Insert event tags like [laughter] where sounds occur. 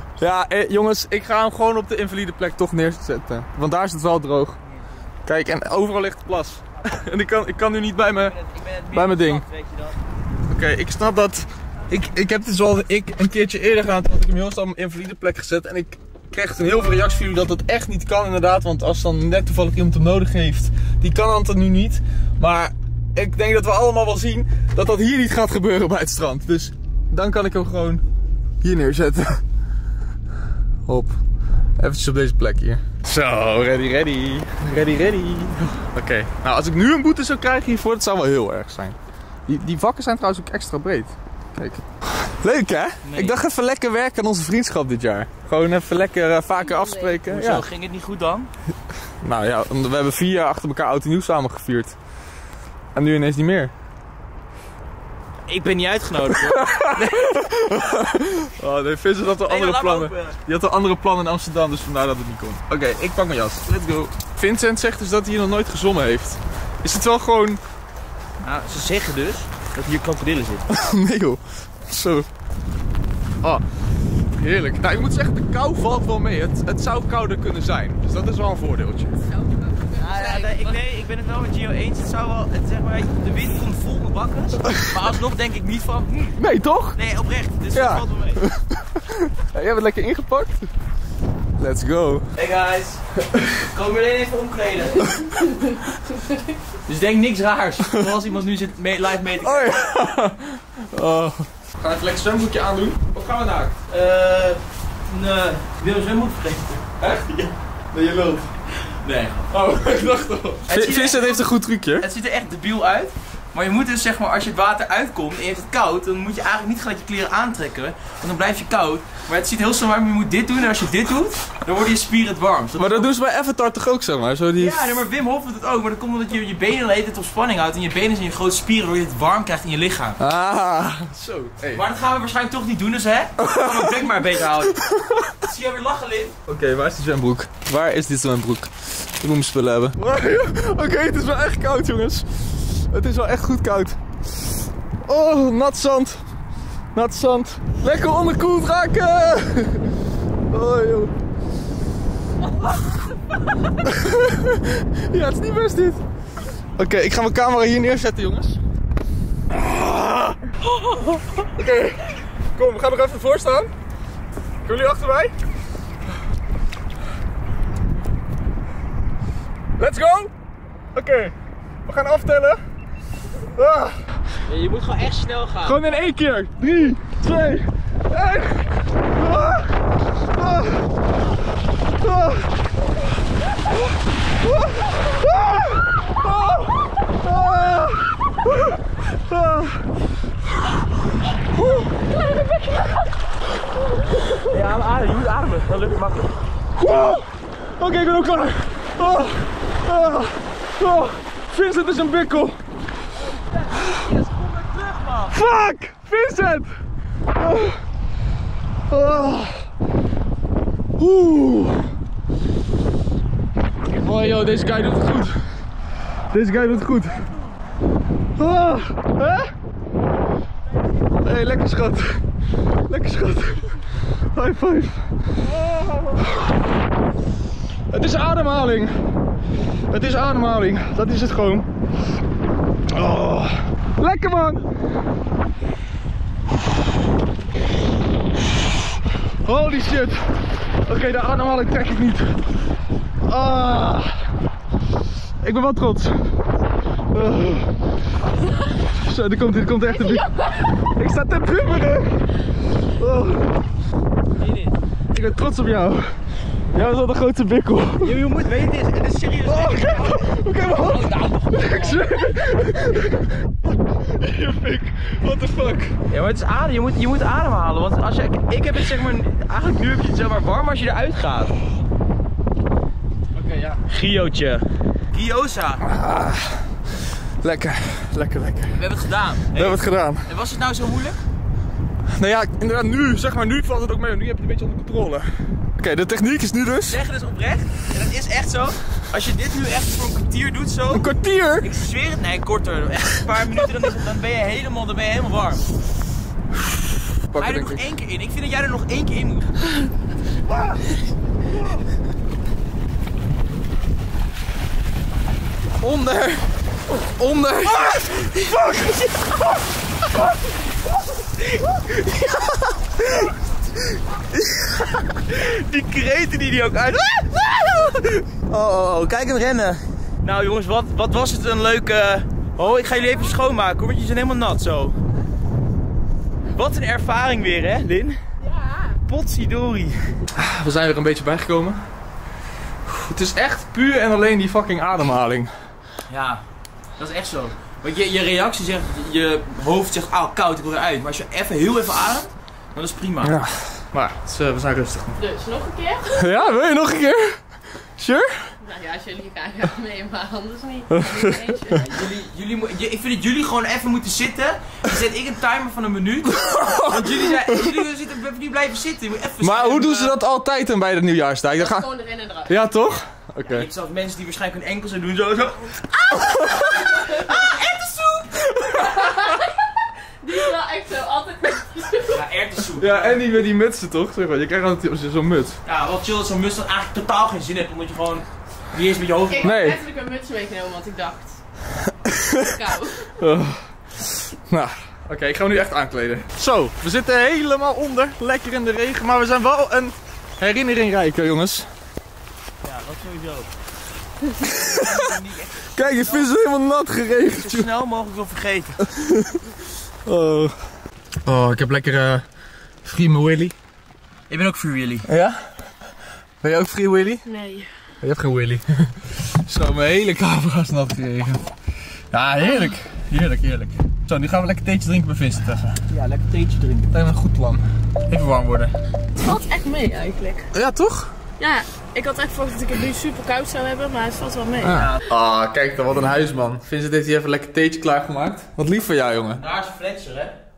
Ja, eh, jongens, ik ga hem gewoon op de invalide plek toch neerzetten. Want daar is het wel droog. Kijk, en overal ligt plas. [laughs] en ik kan, ik kan nu niet bij het Bij mijn ding. Dat? Oké, ik snap dat. Ik, ik heb dit zoals ik een keertje eerder gedaan. Toen had ik hem heel snel op mijn invalide plek gezet. En ik kreeg toen heel veel reacties van jullie dat het echt niet kan, inderdaad. Want als dan net toevallig iemand hem nodig heeft, die kan het nu niet. Maar ik denk dat we allemaal wel zien dat dat hier niet gaat gebeuren bij het strand. Dus dan kan ik hem gewoon hier neerzetten. [laughs] Hop. Eventjes op deze plek hier. Zo, ready, ready. Ready, ready. Oké, nou als ik nu een boete zou krijgen hiervoor, dat zou wel heel erg zijn. Die, die vakken zijn trouwens ook extra breed. Kijk. Leuk hè? Nee. Ik dacht even lekker werken aan onze vriendschap dit jaar. Gewoon even lekker eh, vaker afspreken. Hoezo, Ja. ging het niet goed dan? [laughs] Nou ja, we hebben vier jaar achter elkaar oud en nieuw samen gevierd. En nu ineens niet meer. Ik ben niet uitgenodigd hoor. Oh nee, Vincent had wel Nee, andere plannen. Die had wel andere plannen in Amsterdam, dus vandaar dat het niet kon. Oké, ik pak mijn jas. Let's go. Vincent zegt dus dat hij hier nog nooit gezongen heeft. Is het wel gewoon... Nou, ze zeggen dus dat hier krokodillen zitten. [laughs] nee joh. Zo. Oh, heerlijk. Nou, ik moet zeggen, de kou valt wel mee. Het, het zou kouder kunnen zijn. Dus dat is wel een voordeeltje. Ja, ja, nee, ik, nee, ik ben het wel met Gio eens. Het zou wel, het, zeg maar, de wind komt vol mijn bakken. Maar alsnog denk ik niet van, hm, Nee, toch? nee, oprecht. Dus Ja. dat valt wel mee. [laughs] Ja, jij bent lekker ingepakt. Let's go. Hey guys, kom weer even omkleden. dus denk niks raars. Zoals iemand nu zit mee, live mee te Oh ja. Oh. We gaan even lekker zwembroekje aandoen. Of gaan we naar? Eh, nee, wil je zwembroek vergeten? Echt? Ja. Nee, je lult. Nee. Oh, [laughs] ik dacht al. Het ziet er- Vincent heeft een goed trucje. Het ziet er echt debiel uit. Maar je moet dus zeg maar, als je het water uitkomt en je hebt het koud, dan moet je eigenlijk niet gelijk je kleren aantrekken. Want dan blijf je koud. Maar het ziet heel snel uit, maar je moet dit doen. En als je dit doet, dan worden je spieren het warm. Maar dat doen ze bij Avatar toch ook, zeg maar? Zo die... Ja, nee, maar Wim Hof doet het ook. Maar dat komt omdat je je benen tijd op spanning houdt. En je benen zijn je grote spieren, waardoor je het warm krijgt in je lichaam. Ah, zo. Hey. Maar dat gaan we waarschijnlijk toch niet doen, dus hè? Ik ga mijn bek maar beter houden. Zie je weer lachen, Lin? Oké, waar is die zwembroek? Waar is die zwembroek? Ik moet mijn spullen hebben. [laughs] Oké, het is wel echt koud, jongens. Het is wel echt goed koud. Oh, nat zand. Nat zand. Lekker onderkoeld raken. [laughs] Oh, joh. [laughs] ja, het is niet best dit. Oké, ik ga mijn camera hier neerzetten, jongens. [laughs] Oké, kom, we gaan nog even voor staan. Komen jullie achter mij? Let's go! Oké, we gaan aftellen. Ah, je moet gewoon echt snel gaan. gewoon in één keer. 3, 2, 1. Ah, ah, ah, ah, ah, ah. Ja, maar adem, je moet ademen. Dat lukt makkelijk. Wow. Oké, ik ben ook klaar. Oh, oh, oh. Vincent is een bikkel. Fuck! Vincent! Oh. Oh. Oeh. Oh joh, deze guy doet het goed. Deze guy doet het goed. Oh. Hè? Hey, lekker schat. Lekker schat. High five. Het is ademhaling. Het is ademhaling. Dat is het gewoon. Oh. Lekker man. Holy shit. Oké, de ademhaling trek ik niet. Ah. Ik ben wel trots. Oh. Zo, er komt, er komt echt een [laughs] Ik sta te pubberen. Oh. Ik ben trots op jou. Jij was wel de grootste bikkel. Je, je moet weten, het is, het is serieus. Oh, Oké, mijn hand. Ik zweer. [laughs] Pik. What the fuck? Ja, maar het is adem. Je moet, je moet ademhalen. Want als je, ik heb het zeg maar, eigenlijk nu heb je het zeg maar warm als je eruit gaat. Oké, ja. Giootje. Gyoza. Lekker, lekker, lekker. We hebben het gedaan. We hebben het gedaan. En was het nou zo moeilijk? Nou ja, inderdaad, nu, zeg maar, nu valt het ook mee. Nu heb je het een beetje onder controle. Oké, de techniek is nu dus. Zeg het dus oprecht. En dat is echt zo. Als je dit nu echt voor een kwartier doet zo. Een kwartier! Ik zweer het, nee, korter. Echt een paar minuten, dan, is het, dan ben je helemaal, dan ben je helemaal warm. Pak je er nog ik. één keer in? Ik vind dat jij er nog één keer in moet. Onder! Onder! [laughs] [laughs] Die kreten die die ook uit. Oh, oh, oh, kijk hem rennen. Nou jongens, wat, wat was het een leuke... Oh, ik ga jullie even schoonmaken hoor, want jullie zijn helemaal nat zo. Wat een ervaring weer hè, Lin? Ja. Potsidori. We zijn er een beetje bijgekomen. Het is echt puur en alleen die fucking ademhaling. Ja, dat is echt zo. Want je, je reactie zegt, je hoofd zegt, ah koud, ik wil eruit. Maar als je even heel even ademt, dan is het prima. Ja. Maar het is, eh, we zijn rustig. Dus nog een keer. [laughs] Ja, wil je nog een keer? Sure? Nou ja, als jullie graag gaan [laughs] mee, maar anders niet. [laughs] Jullie, jullie, ik vind dat jullie gewoon even moeten zitten. Dan zet ik een timer van een minuut. Want jullie, zijn, jullie zitten blijven zitten. Even Maar hoe doen ze stemmen. dat altijd dan bij de nieuwjaarsdag? Dan gaan... Gewoon erin en eruit. Ja, toch? Oké. Zelfs mensen die waarschijnlijk hun enkels en doen zo zo. Die is wel echt zo, altijd erwtensoep. Ja, en die met die mutsen toch? Zeg maar, je krijgt altijd zo'n muts. Ja, wat chill dat zo'n mus dat eigenlijk totaal geen zin heeft. Omdat je gewoon niet eens met je hoofd... Ik Nee. heb letterlijk een muts meegenomen, want ik dacht... [laughs] Kou. Oh. Nou, oké, ik ga me nu echt aankleden. Zo, we zitten helemaal onder, lekker in de regen, maar we zijn wel een herinnering rijker, jongens. Ja, dat sowieso. [laughs] Kijk, je vis is helemaal nat geregend. Zo snel mogelijk wil vergeten. [laughs] Oh. Oh, ik heb lekker eh Free Willy. Ik ben ook Free Willy. Ja? Ben je ook Free Willy? Nee. Je hebt geen Willy. [laughs] Zo, mijn hele camera is. Ja, heerlijk. Heerlijk, heerlijk. Zo, nu gaan we lekker theetje drinken bij Vincent even. Ja, lekker theetje drinken. Dat is een goed plan. Even warm worden. Het valt echt mee eigenlijk. Ja, toch? Ja, ik had echt verwacht dat ik het nu super koud zou hebben, maar het valt wel mee. Ja. Ah, kijk dan, wat een huisman. Vincent heeft hier even lekker theetje klaargemaakt. Wat lief van jou, jongen. Daar is Fletcher, hè?